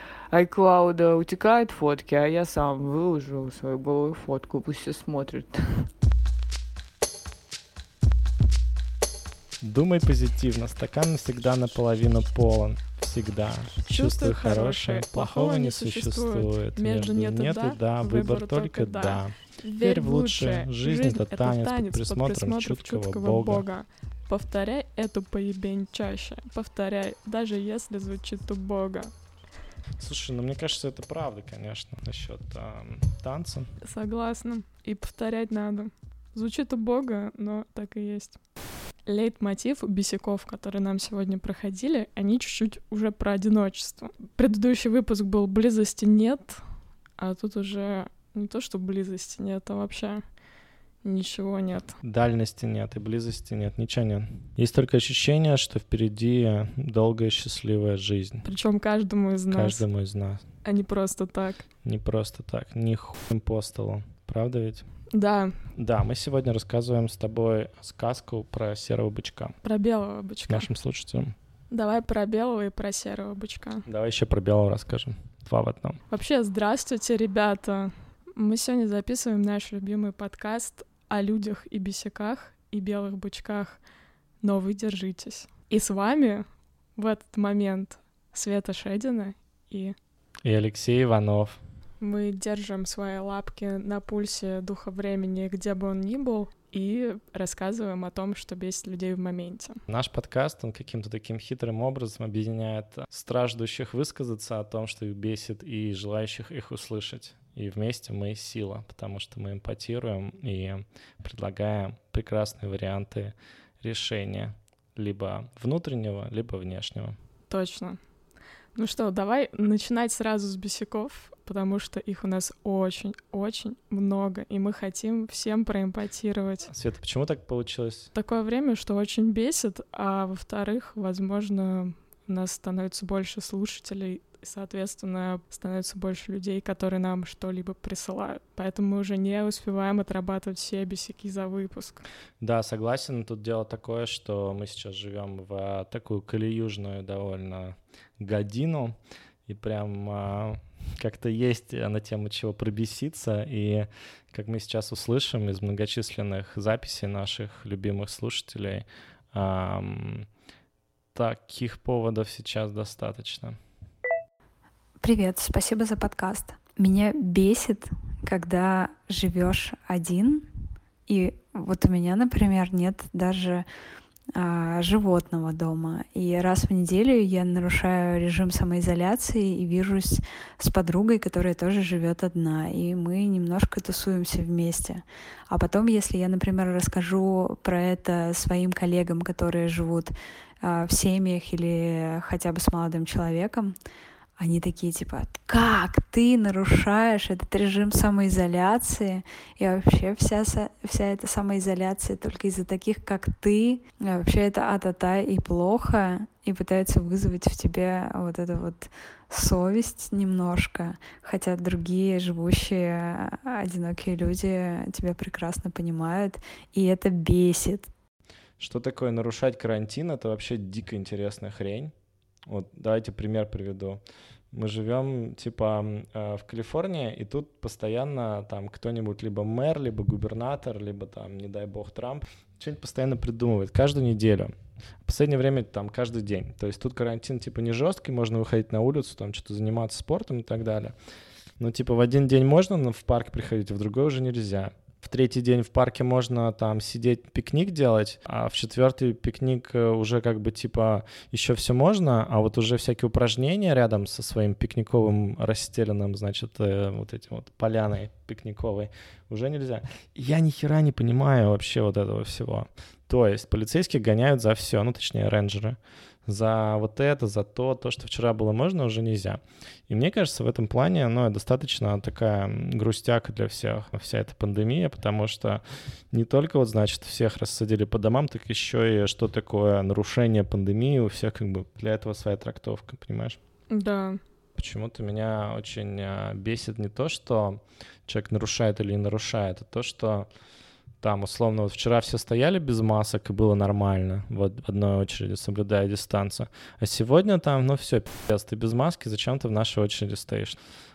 iCloud утекают фотки, а я сам выложу свою голую фотку, пусть все смотрят. Думай позитивно, стакан всегда наполовину полон. Всегда. Чувствуй хорошее, плохого не существует. Между нет и да, да выбор только да. Верь в лучшее, жизнь это танец под присмотром чуткого Бога. Повторяй эту поебень чаще. Повторяй, даже если звучит убого. Слушай, ну мне кажется, это правда, конечно, насчет э, танца. Согласна. И повторять надо. Звучит убого, но так и есть лейтмотив бесяков, которые нам сегодня проходили, они чуть-чуть уже про одиночество. Предыдущий выпуск был «Близости нет», а тут уже не то, что близости нет, а вообще ничего нет. Дальности нет и близости нет, ничего нет. Есть только ощущение, что впереди долгая счастливая жизнь. Причем каждому из нас. Каждому из нас. А не просто так. Не просто так, не хуем по столу. Правда ведь? Да. Да, мы сегодня рассказываем с тобой сказку про серого бычка. Про белого бычка. Нашим слушателям. Давай про белого и про серого бычка. Давай еще про белого расскажем. Два в одном. Вообще, здравствуйте, ребята. Мы сегодня записываем наш любимый подкаст о людях и бесяках и белых бычках. Но вы держитесь. И с вами в этот момент Света Шедина и... И Алексей Иванов. Мы держим свои лапки на пульсе духа времени, где бы он ни был, и рассказываем о том, что бесит людей в моменте. Наш подкаст, он каким-то таким хитрым образом объединяет страждущих высказаться о том, что их бесит, и желающих их услышать. И вместе мы сила, потому что мы эмпатируем и предлагаем прекрасные варианты решения либо внутреннего, либо внешнего. Точно. Ну что, давай начинать сразу с бесяков, потому что их у нас очень-очень много, и мы хотим всем проэмпатировать. Света, почему так получилось? Такое время, что очень бесит, а во-вторых, возможно, у нас становится больше слушателей, и, соответственно, становится больше людей, которые нам что-либо присылают. Поэтому мы уже не успеваем отрабатывать все бесяки за выпуск. Да, согласен. Тут дело такое, что мы сейчас живем в такую колеюжную довольно годину, и прям а, как-то есть на тему чего пробеситься, и как мы сейчас услышим из многочисленных записей наших любимых слушателей, эм, таких поводов сейчас достаточно. Привет, спасибо за подкаст. Меня бесит, когда живешь один, и вот у меня, например, нет даже животного дома. И раз в неделю я нарушаю режим самоизоляции и вижусь с подругой, которая тоже живет одна. И мы немножко тусуемся вместе. А потом, если я, например, расскажу про это своим коллегам, которые живут а, в семьях или хотя бы с молодым человеком, они такие типа, как ты нарушаешь этот режим самоизоляции, и вообще вся, вся эта самоизоляция только из-за таких, как ты, а вообще это а-та-та и плохо, и пытаются вызвать в тебе вот эту вот совесть немножко, хотя другие живущие одинокие люди тебя прекрасно понимают, и это бесит. Что такое нарушать карантин? Это вообще дико интересная хрень. Вот давайте пример приведу. Мы живем типа э, в Калифорнии, и тут постоянно там кто-нибудь либо мэр, либо губернатор, либо там, не дай бог, Трамп, что-нибудь постоянно придумывает, каждую неделю. В последнее время там каждый день. То есть тут карантин типа не жесткий, можно выходить на улицу, там что-то заниматься спортом и так далее. Но типа в один день можно в парк приходить, а в другой уже нельзя в третий день в парке можно там сидеть, пикник делать, а в четвертый пикник э, уже как бы типа еще все можно, а вот уже всякие упражнения рядом со своим пикниковым расстеленным, значит, э, вот этим вот поляной пикниковой уже нельзя. Я ни хера не понимаю вообще вот этого всего. То есть полицейские гоняют за все, ну точнее рейнджеры за вот это, за то, то, что вчера было можно, уже нельзя. И мне кажется, в этом плане, ну, достаточно такая грустяка для всех, вся эта пандемия, потому что не только вот, значит, всех рассадили по домам, так еще и что такое нарушение пандемии, у всех как бы для этого своя трактовка, понимаешь? Да. почему-то меня очень а, бесит не то, что человек нарушает или не нарушает, а то, что там, условно, вот вчера все стояли без масок, и было нормально, вот в одной очереди, соблюдая дистанцию. А сегодня там, ну все, пиздец, ты без маски, зачем ты в нашей очереди стоишь?